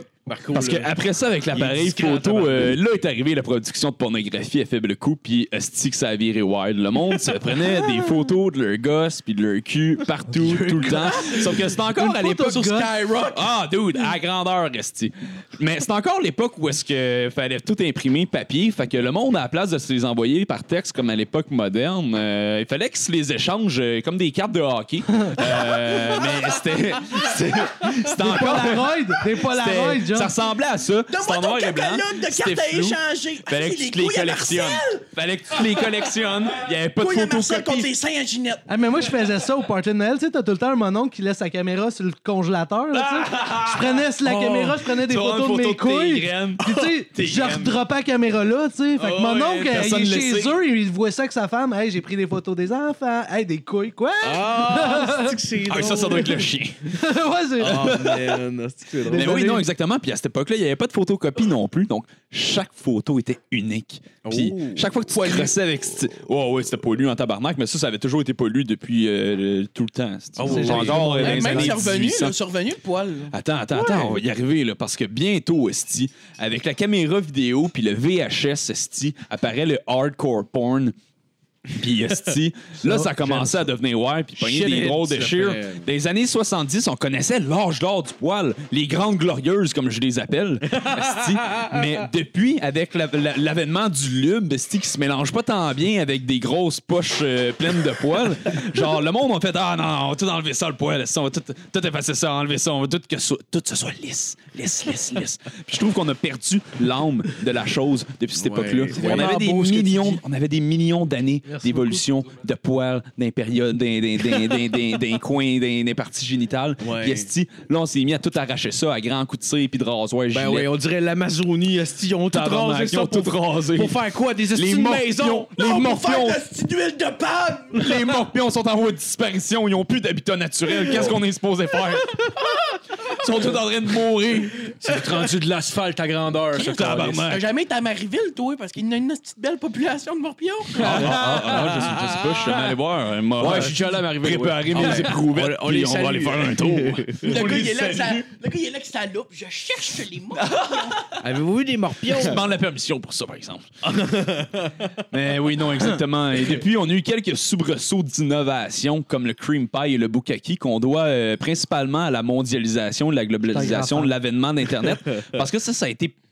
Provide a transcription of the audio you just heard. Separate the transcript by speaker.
Speaker 1: Marco,
Speaker 2: Parce que
Speaker 1: là.
Speaker 2: après ça, avec
Speaker 1: Il est
Speaker 2: l'appareil
Speaker 1: discret,
Speaker 2: photo,
Speaker 1: tabarnak.
Speaker 2: euh, là est arrivée la production de pornographie à faible coût, puis esti que ça a viré wild. Le monde se prenait des photos de leur gosse puis de leur cul partout, tout le temps. Sauf que c'est encore
Speaker 3: Une
Speaker 2: à
Speaker 3: photo
Speaker 2: l'époque
Speaker 3: de gosse.
Speaker 2: Skyrock. Ah, dude, à grandeur, esti. Mais c'est encore l'époque où est-ce que fallait tout imprimer papier, fait que le monde à la place de se les envoyer par texte comme à l'époque moderne, euh, il fallait qu'ils se les échangent euh, comme des cartes de hockey. Euh, mais c'était c'était- c'était
Speaker 3: Des
Speaker 2: encore
Speaker 3: Polaroid! Des
Speaker 4: Ah
Speaker 2: c'était-
Speaker 3: Polaroid, John!
Speaker 2: Ça ressemblait à ça. C'était
Speaker 4: Donne-moi
Speaker 2: en
Speaker 4: ton
Speaker 2: noir et blanc.
Speaker 4: catalogue de hein.
Speaker 2: C'était
Speaker 4: cartes à
Speaker 2: flou.
Speaker 4: échanger.
Speaker 2: Fallait que tu te les collectionnes. Fallait que tu te les collectionnes. Il n'y avait pas de
Speaker 4: Couille à Marcel contre
Speaker 2: photocopie.
Speaker 4: les seins à Ginette.
Speaker 3: Ah, mais moi, je faisais ça au party de Noël. Tu sais, t'as tout le temps mon oncle qui laisse sa caméra sur le congélateur. Là, tu sais. je prenais sur la caméra, je prenais des
Speaker 2: Oh. Tu
Speaker 3: photos
Speaker 2: prends une
Speaker 3: de mes
Speaker 2: photo de tes
Speaker 3: couilles.
Speaker 2: graines.
Speaker 3: Puis, tu sais, je redroppais la caméra là, tu sais. Fait que
Speaker 2: Oh,
Speaker 3: mon
Speaker 2: ouais,
Speaker 3: oncle, il
Speaker 2: personne
Speaker 3: est
Speaker 2: le
Speaker 3: chez
Speaker 2: sait.
Speaker 3: eux, il voit ça avec sa femme. Hey, j'ai pris des photos des enfants. Hey, des couilles, quoi?
Speaker 2: Ah, ça, ça doit être le chien.
Speaker 3: ouais, c'est.
Speaker 1: Oh, man, hostie que c'est drôle.
Speaker 2: Mais oui,
Speaker 3: Désolé.
Speaker 2: non, exactement. Puis à cette époque-là, il n'y avait pas de photocopie non plus. Donc, chaque photo était unique. Puis
Speaker 1: Oh.
Speaker 2: chaque fois que tu crossais avec. c'ti- Oh, ouais, c'était pollu en tabarnak, mais ça, ça avait toujours été pollu depuis euh, le- tout le temps. c'ti.
Speaker 1: Oh, C'est
Speaker 2: encore euh, dans les
Speaker 4: Même
Speaker 2: années
Speaker 4: c'est revenu,
Speaker 2: 1800.
Speaker 4: là, c'est revenu le poil. là.
Speaker 2: Attends, attends, attends, on va y arriver, là, parce que bientôt, Esti, avec la caméra vidéo puis le VHS, Esti, apparaît le hardcore porn. Puis Esti, là, ça commençait à devenir wild, puis pogner
Speaker 1: Shithead,
Speaker 2: des drôles de
Speaker 1: tu
Speaker 2: sheer.
Speaker 1: l'appelles.
Speaker 2: Dans les années 70, on connaissait l'âge d'or du poil, les grandes glorieuses, comme je les appelle, Esti. Mais depuis, avec la- la- l'avènement du lube, Esti, qui se mélange pas tant bien avec des grosses poches euh, pleines de poils, genre, le monde, on fait « Ah non, non, on va tout enlever ça, le poil, Esti, on va tout, tout effacer ça, enlever ça, on va tout que so- tout ce soit lisse, lisse, lisse, lisse. » Puis je trouve qu'on a perdu l'âme de la chose depuis cette
Speaker 1: Ouais.
Speaker 2: époque-là.
Speaker 1: C'est
Speaker 2: On
Speaker 3: vraiment
Speaker 2: avait des
Speaker 3: beau ce que tu
Speaker 2: millions
Speaker 3: dis.
Speaker 2: on avait des millions d'années
Speaker 3: Merci
Speaker 2: d'évolution de poils d'un période, d'un, d'un, d'un, d'un, d'un, d'un coin, d'un, d'un partie génitale.
Speaker 1: Ouais.
Speaker 2: Puis esti, là, on s'est mis à tout arracher ça à grands coups de cire puis de rasoir.
Speaker 1: Ben oui, on dirait l'Amazonie, esti, on tout
Speaker 2: Tabarnak,
Speaker 1: rasé
Speaker 2: ils
Speaker 1: ça
Speaker 2: ont tout
Speaker 1: pour,
Speaker 2: rasé.
Speaker 1: pour faire quoi des
Speaker 2: Les
Speaker 1: esti de maison.
Speaker 2: morpions, les
Speaker 4: Non, pour faire
Speaker 2: morpions,
Speaker 4: de la petite huile de palme!
Speaker 2: les morpions sont en voie de disparition. Ils n'ont plus d'habitat naturel. Qu'est-ce qu'on est supposé faire? Ils sont tous en train de mourir.
Speaker 5: C'est rendu de l'asphalte à grandeur, ce
Speaker 2: Tabarnak.
Speaker 5: câlisse.
Speaker 4: T'as jamais été à Marieville, toi, parce qu'il y a une petite belle population de morpions.
Speaker 2: Ah, ah, je, sais pas, je suis jamais allé voir.
Speaker 5: Ouais, Ah je suis déjà allé à m'arriver.
Speaker 2: préparé mes éprouvettes. puis On, va aller faire un tour.
Speaker 4: Le gars, il est là avec sa- le gars, il est là avec sa loupe. Je cherche les mots.
Speaker 1: Avez-vous vu des morpions?
Speaker 2: Je demande la permission pour ça, par exemple. Mais oui, non, exactement. Et depuis, on a eu quelques soubresauts d'innovation, comme le cream pie et le bukkake, qu'on doit euh, principalement à la mondialisation, la globalisation, l'avènement d'Internet. Parce que ça, ça a été